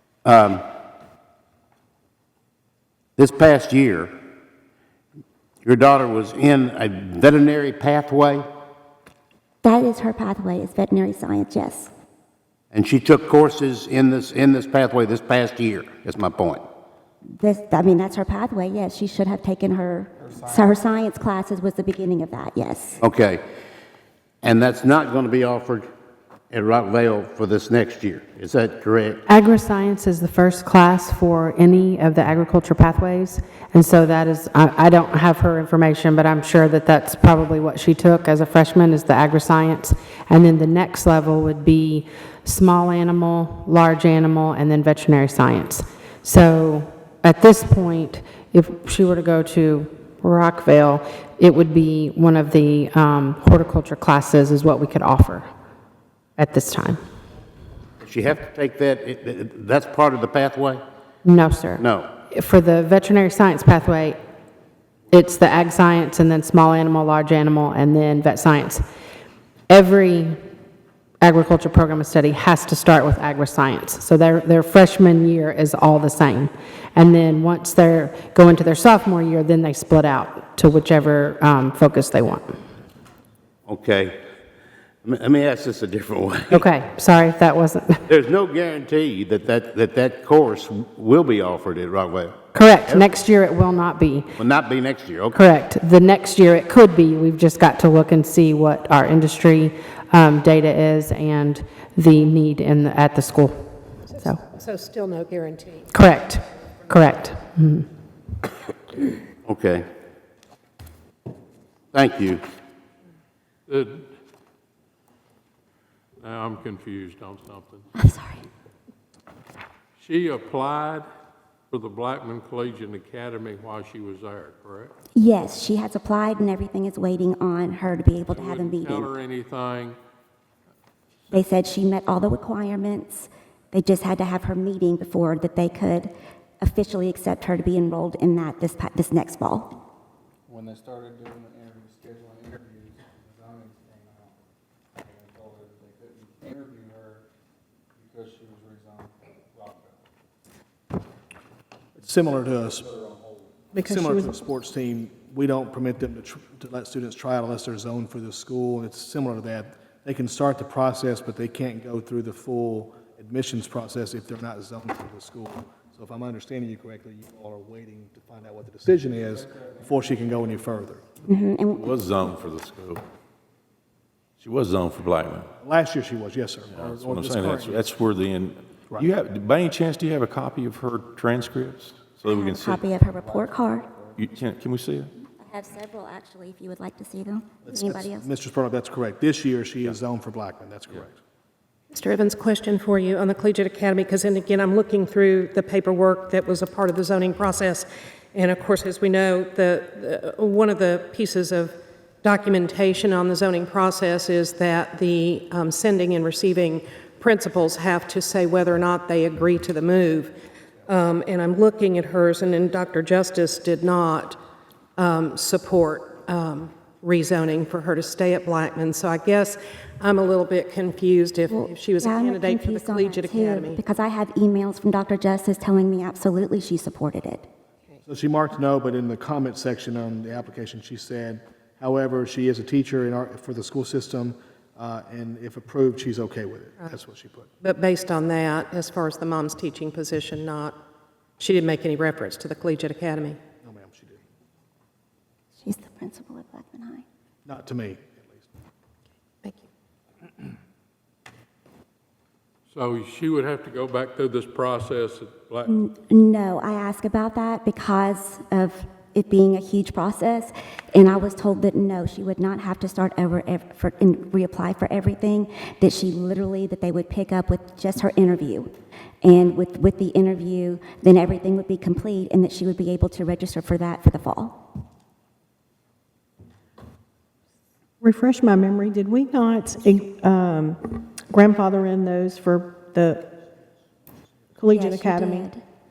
Um, This past year, your daughter was in a veterinary pathway, That is her pathway, is veterinary science, yes. and she took courses in this, in this pathway this past year, is my point. This, I mean, that's her pathway, yes. She should have taken her, so her science classes was the beginning of that, yes. Okay. And that's not going to be offered at Rockvale for this next year, is that correct? Agri-science is the first class for any of the agriculture pathways, and so that is, I I don't have her information, but I'm sure that that's probably what she took as a freshman, is the agri-science. And then the next level would be small animal, large animal, and then veterinary science. So at this point, if she were to go to Rockville, it would be one of the um, horticulture classes is what we could offer at this time. She have to take that, it- it- that's part of the pathway? No, sir. No. For the veterinary science pathway, it's the ag science and then small animal, large animal, and then vet science. Every agriculture program of study has to start with agri-science. So their, their freshman year is all the same. And then once they're, go into their sophomore year, then they split out to whichever um, focus they want. Okay. Let me- let me ask this a different way. Okay, sorry if that wasn't, There's no guarantee that that, that that course will be offered at Rockvale. correct. Next year it will not be. Will not be next year, okay? Correct. The next year, it could be. We've just got to look and see what our industry um, data is and the need in, the- at the school. So, So still no guarantee. correct, correct. Okay. Thank you. It- Now, I'm confused on something. I'm sorry. She applied for the Blackman Collegian Academy while she was there, correct? Yes, she has applied and everything is waiting on her to be able to have a Didn't Tell meeting. her anything. They said she met all the requirements. They just had to have her meeting before that they could officially accept her to be enrolled in that this, pa- this next fall. when they started doing the interview, scheduling interviews, the zoning came out. And they told her that they couldn't interview her because she was rezoned for Rockville. Similar to us, Because she similar to a was, sports team, we don't permit them to, tr- to let students try out unless they're zoned for the school. It's similar to that. They can start the process, but they can't go through the full admissions process if they're not zoned for the school. So if I'm understanding you correctly, you all are waiting to find out what the decision is before she can go any further. She was zoned for the school. She was zoned for Blackman. Last year she was, yes, sir. Or- That's or what I'm this saying, that's, current year. that's where the, end- you have, by any chance, do you have a copy of her transcripts? So that we I can have a see? copy of her report card. You, can, can we see it? I have several, actually, if you would like to see them. That's- that's- Anybody else? Mr. Spurlock, that's correct. This year she is zoned for Blackman, that's correct. Mr. Evans, question for you on the Collegiate Academy, because then again, I'm looking through the paperwork that was a part of the zoning process. And of course, as we know, the, the- one of the pieces of documentation on the zoning process is that the um, sending and receiving principals have to say whether or not they agree to the move. Um, And I'm looking at hers, and then Dr. Justice did not um, support um, rezoning for her to stay at Blackman. So I guess I'm a little bit confused if if she was a Yeah, I'm candidate confused for the on that Collegiate too, Academy. Because I have emails from Dr. Justice telling me absolutely she supported it. So she marked no, but in the comment section on the application, she said, however, she is a teacher in our, for the school system, uh, and if approved, she's okay with it. That's what she put. But based on that, as far as the mom's teaching position, not, she didn't make any reference to the Collegiate Academy. No, ma'am, she didn't. She's the principal of Blackman High. Not to me, at least. Thank you. So she would have to go back through this process at Blackman. No, I asked about that because of it being a huge process, and I was told that no, she would not have to start over ev- for, and reapply for everything, that she literally, that they would pick up with just her interview. And with, with the interview, then everything would be complete, and that she would be able to register for that for the fall. Refresh my memory, did we not um, grandfather in those for the Collegiate Yes, you Academy? did.